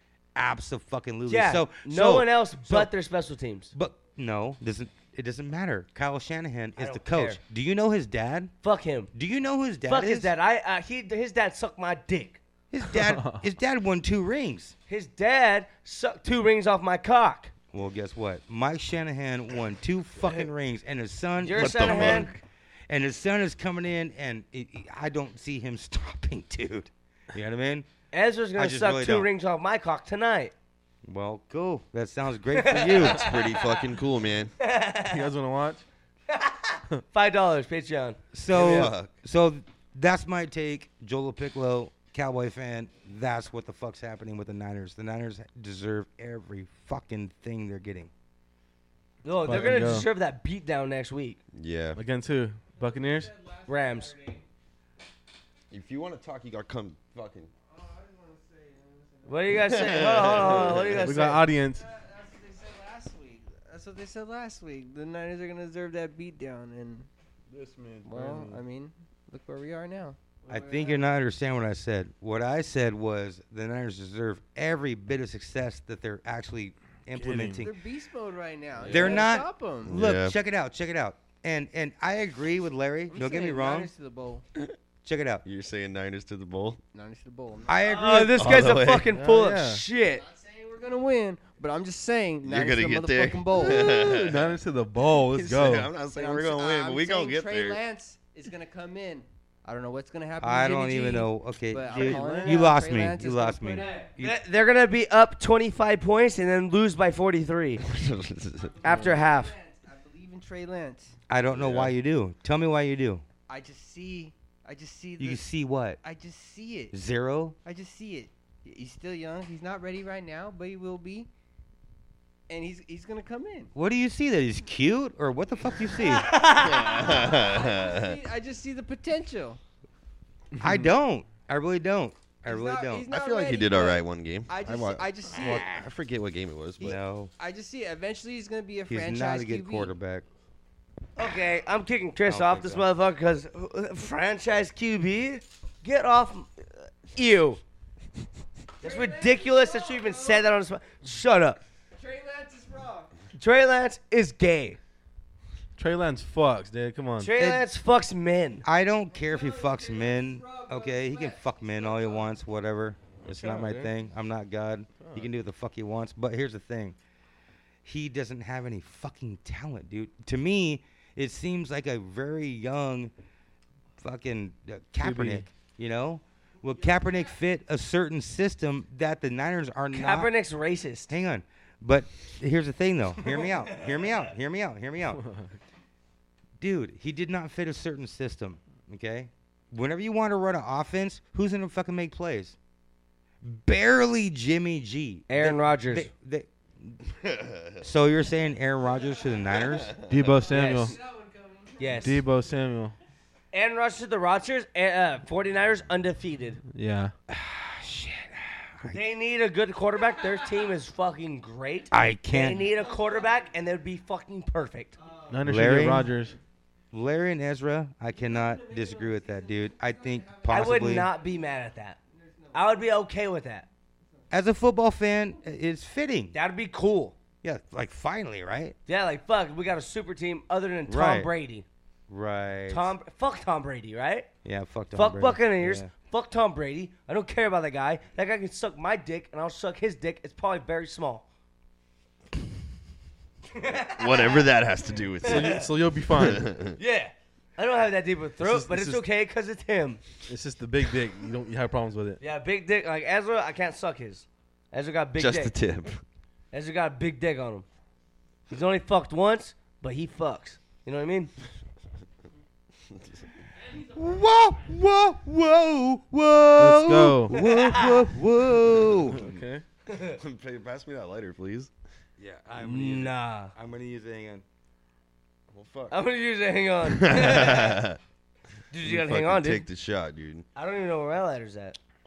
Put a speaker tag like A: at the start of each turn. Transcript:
A: Absolutely.
B: Yeah.
A: So
B: no
A: so-
B: one else
A: so-
B: but their special teams.
A: But no, doesn't it doesn't matter. Kyle Shanahan
B: I
A: is the
B: don't care.
A: coach. Do you know his dad?
B: Fuck him.
A: Do you know who his dad
B: fuck
A: is?
B: his dad. I uh, he his dad sucked my dick.
A: His dad. his dad won two rings.
B: His dad sucked two rings off my cock.
A: Well, guess what? Mike Shanahan won two fucking rings, and his son.
B: Your
A: What the
B: Shanahan-
A: fuck? And his son is coming in, and it, it- I don't see him stopping, dude. You know what I mean?
B: Ezra's
A: I
B: gonna
A: just
B: suck
A: really
B: 2
A: don't.
B: rings off my cock tonight.
A: Well, cool. That sounds great for you.
C: It's pretty fucking cool, man.
D: You guys want to watch?
B: Five dollars, Patreon.
A: So,
C: Fuck.
A: so that's my take. Joel Piccolo, Cowboy fan. That's what the fuck's happening with the Niners. The Niners deserve every fucking thing they're getting.
B: Look, they're
D: Fucking
B: gonna
D: go.
B: deserve that beatdown next week.
C: Yeah.
D: Against who? Buccaneers.
B: Rams.
C: If you want to talk, you gotta come fucking.
B: What do you guys say? Hold on, hold on, hold on. What do you guys
D: We
B: say?
D: got audience.
E: That's what they said last week. That's what they said last week. The Niners are gonna deserve that beatdown, and
D: This man.
E: well, I mean, look where we are now.
A: I think you're not understanding what I said. What I said was the Niners deserve every bit of success that they're actually implementing.
E: They're beast mode right now. You
A: They're
E: gotta
A: not-
E: Stop 'em.
A: Look,
C: Yeah.
A: check it out, check it out. And and I agree with Larry.
E: We
A: Don't get
E: say
A: me wrong.
E: Niners to the bowl.
A: Check it out.
C: You're saying Niners to the bowl?
E: Niners to the bowl. I'm not
A: I agree.
B: Oh,
A: with-
B: this
C: All
B: guy's
C: the
B: a
C: way.
B: fucking
D: Oh,
B: full
D: yeah.
B: of shit.
E: saying we're gonna win, but I'm just saying
C: You're
E: Niners
C: gonna
E: to
C: get
E: the
C: there.
E: motherfucking bowl.
D: Ooh, Niners to the bowl.
C: He
D: Let's
C: said,
D: go.
C: I'm not
E: And
C: saying
E: I'm
C: we're
E: s-
C: gonna win,
E: I'm
C: but we gonna
E: saying
C: get
E: Trey
C: there.
E: Lance is gonna come in. I don't know what's gonna happen.
A: I
E: to Jimmy
A: don't even
E: G,
A: know. Okay,
E: but I'm
A: dude,
E: calling it
A: you
E: out.
A: lost
E: Trey
A: me.
E: Lance
A: You
E: is gonna
A: lost me.
E: put it-
A: You-
B: They're- They're gonna be up 25 points and then lose by 43 after half.
E: Lance, I believe in Trey Lance.
A: I don't know why you do. Tell me why you do.
E: I just see. I just see
A: You
E: this.
A: see what?
E: I just see it.
A: Zero?
E: I just see it. Y- He's still young. He's not ready right now, but he will be. And he's he's gonna come in.
A: What do you see? That he's cute, or what the fuck you see?
E: I see- I just see the potential.
A: I don't. I really don't. I
E: He's
A: really
E: not-
A: don't.
E: he's
C: I
E: not
C: feel like he
E: ready,
C: did
E: but
C: all right one game.
E: I just
C: wa-
E: I just see
C: well,
E: it.
C: I forget what game it was, but
A: No,
E: I just see it. Eventually, he's gonna be a
A: he's
E: franchise
A: not a good
E: QB.
A: quarterback.
B: Okay, I'm kicking Chris
A: Oh,
B: off
A: thank
B: this
A: God.
B: motherfucker because franchise QB, get off. uh, Ew. That's ridiculous that you even said that on the spot. Shut up.
E: Trey Lance is wrong.
B: Trey Lance is gay.
D: Trey Lance fucks, dude. Come on.
B: Trey
A: It-
B: Lance fucks men.
A: I don't care if he fucks men. Okay, he can fuck men all he wants, whatever. It's
D: Good
A: not
D: job,
A: my
D: dude.
A: thing. I'm not God. He can do what the fuck he wants. But here's the thing. He doesn't have any fucking talent, dude. To me, it seems like a very young fucking uh, Kaepernick, you know? Will Kaepernick fit a certain system that the Niners are not
B: Kaepernick's racist.
A: Hang on. But here's the thing, though. Hear me out. Hear me out. Hear me out. Hear me out. Dude, he did not fit a certain system. Okay. Whenever you want to run an offense, who's gonna fucking make plays? Barely Jimmy G.
B: Aaron Rodgers.
A: They- they- so you're saying Aaron Rodgers to the Niners?
D: Debo Samuel.
B: Yes. Yes.
D: Debo Samuel.
B: Aaron Rodgers to the Rodgers. and, Uh, 49ers undefeated.
D: Yeah.
B: They need a good quarterback. Their team is fucking great.
A: I
B: They
A: can't.
B: need a quarterback, and they'd be fucking perfect.
D: Niners should
A: Larry?
D: get Rodgers.
A: Larry and Ezra, I cannot disagree with that, dude. I think
B: I
A: possibly.
B: would not be mad at that. I would be okay with that.
A: As a football fan, it's fitting.
B: That'd be cool.
A: Yeah, like finally, right?
B: Yeah, like fuck, we got a super team other than Tom
A: Right.
B: Brady.
A: Right.
B: Tom, fuck Tom Brady, right?
A: Yeah, fuck Tom
B: fuck
A: Brady.
B: Buccaneers.
A: Yeah.
B: Fuck Tom Brady. I don't care about that guy. That guy can suck my dick, and I'll suck his dick. It's probably very small.
C: Whatever that has to do with it.
D: So you'll be fine.
B: Yeah, I don't have that deep of a throat,
D: is-
B: but
D: this
B: it's
D: is-
B: okay because it's him.
D: it's just the big dick. You don't you have problems with it.
B: Yeah, big dick. Like Ezra, I can't suck his. Ezra got big
C: Just
B: dick.
C: a tip.
B: Ezra got a big dick on him. He's only fucked once, but he fucks. You know what I mean?
A: Whoa, whoa, whoa, whoa.
D: Let's go.
A: Whoa, whoa, whoa.
D: Okay.
C: Pass me that lighter, please.
A: Yeah, I'm gonna use it.
B: Nah.
A: I'm gonna use it again.
C: Well, fuck.
B: I'm gonna use it. Hang on, dude. You gotta hang on, dude.
C: Take the shot, dude.
B: I don't even know where my lighter's at.